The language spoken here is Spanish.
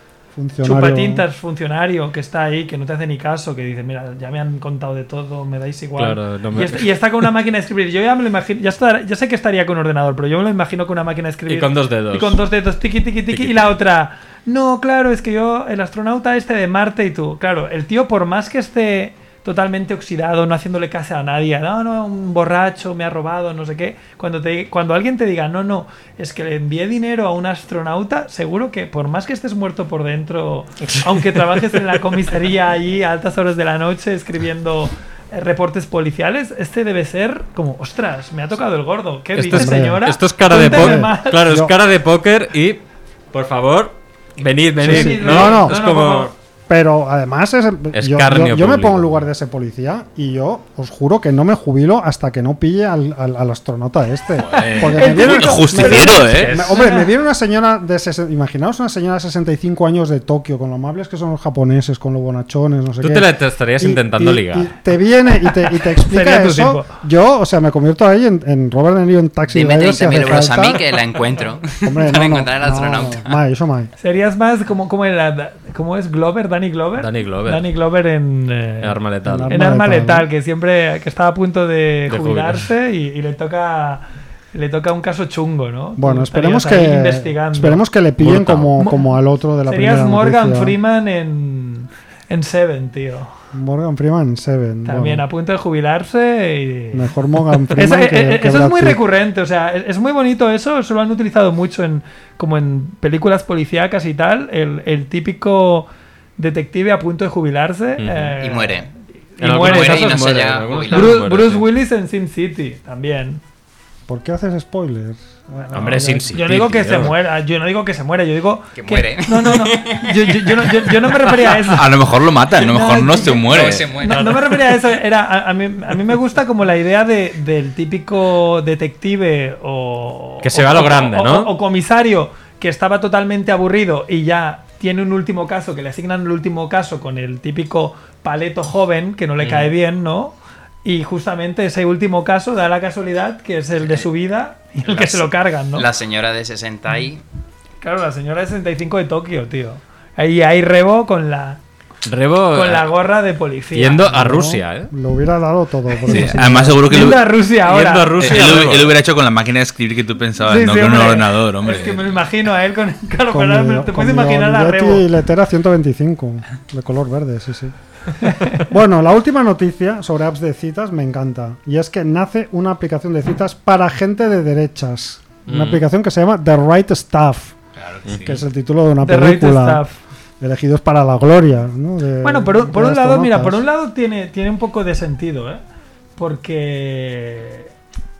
Funcionario. chupatintas funcionario que está ahí, que no te hace ni caso, que dice, mira, ya me han contado de todo, me dais igual. Claro, no y, me- est- y está con una máquina de escribir. Yo ya me lo imagino, ya, estar- ya sé que estaría con un ordenador, pero yo me lo imagino con una máquina de escribir. Y con dos dedos. Y con dos dedos, tiki, tiki, tiki. Y la otra, no, claro, es que yo, el astronauta este de Marte y tú. Claro, el tío, por más que esté totalmente oxidado, no haciéndole caso a nadie, no, no, un borracho me ha robado, no sé qué. Cuando, te, cuando alguien te diga, no, no, es que le envié dinero a un astronauta, seguro que por más que estés muerto por dentro, aunque trabajes en la comisaría allí a altas horas de la noche escribiendo eh, reportes policiales, este debe ser como, ostras, me ha tocado el gordo. ¿Qué Esto dice, es, este señora? esto es cara de Cuéntame póker. más. Claro, es Yo- cara de póker y, por favor, venid, venid. sí, ¿no? no, no. Es No, no, por como. favor. Pero además es, yo, Escarnio yo- yo me público. pongo en lugar de ese policía y yo os juro que no me jubilo hasta que no pille al, al- al astronauta este. Porque me viene- Uy, Eh, Justiciero, ¿eh? Me- hombre, me viene una señora de sesen- imaginaos una señora de 65 años de Tokio, con lo amables que son los japoneses, con los bonachones, no sé Tú qué. te la te estarías Y- intentando y- ligar. y te viene y te, y te explica Sería tu eso. tipo. Yo, o sea, me convierto ahí en, en Robert De Niro en Taxi Dime Driver si 30.000 hace euros a falta. mí que la encuentro. Hombre, para no, no, encontrar al no, astronauta. mai, eso mai. Serías más como, como el, como es Glover, Danny Glover. Danny Glover. Danny Glover en, eh, En Arma Letal. en Arma Letal, que siempre que estaba a punto de, De jubilarse y, y le toca le toca un caso chungo, ¿no? Bueno, Tú esperemos estarías ahí que, investigando. esperemos que le pillen Brutal. como, como al otro de la Serías primera Morgan noticia. Freeman en, en Seven, tío. Morgan Freeman, Seven. También bueno. a punto de jubilarse y... Mejor Morgan Eso, Freeman eh, que- eh, que eso Brad es muy Pitt. recurrente, o sea, es, es muy bonito eso, eso lo han utilizado mucho en como en películas policíacas y tal, el, el típico detective a punto de jubilarse. Ujú. eh, Y muere. y En muere, algunos eso casos es- no se muere, llega en algunos a casos jubilar. Bruce, muere, Bruce sí. Willis en Sin City también. ¿Por qué haces spoilers? Bueno, Hombre, yo- Sin City, Yo no digo que tío. se muera, yo no digo que se muera, yo digo Que muere. No, no, no. Yo, yo- yo no, yo- yo no me refería a eso. A lo mejor lo matan, a lo mejor no, No, se no, muere. No se muere. No, no me refería a eso, era, a, a mí, a mí me gusta como la idea de- del típico detective o... Que se o- va a lo o- grande, o- ¿no? O, o comisario que estaba totalmente aburrido y ya tiene un último caso, que le asignan el último caso con el típico paleto joven que no le Mm. cae bien, ¿no? Y justamente ese último caso da la casualidad que es el de su vida y el que Las- se lo cargan, ¿no? La señora de 60 y... Claro, la señora de 65 de Tokio, tío. Ahí hay rebo con la, Rebo con la eh, gorra de policía. yendo a ¿No? Rusia, ¿eh? Lo hubiera dado todo. por Sí, eso sí. además seguro que lo, Yendo a Rusia ahora. Yendo a Rusia. él, lo- luego. él lo hubiera hecho con la máquina de escribir que tú pensabas, Sí, no sí, con un hombre. ordenador, hombre. Es que me lo imagino a él con. Claro, Con pero mi- te con puedes mi imaginar a Olivetti Rebo. y letera 125, de color verde, sí, sí. bueno, la última noticia sobre apps de citas me encanta. Y es que nace una aplicación de citas para gente de derechas. Una Mm. aplicación que se llama The Right Stuff, Claro que sí. que es el título de una The Right película. Stuff. Elegidos para la gloria. ¿no? De- Bueno, por, un- por de Pues un lado, mira, astronautas. por un lado tiene, tiene un poco de sentido, ¿eh? Porque.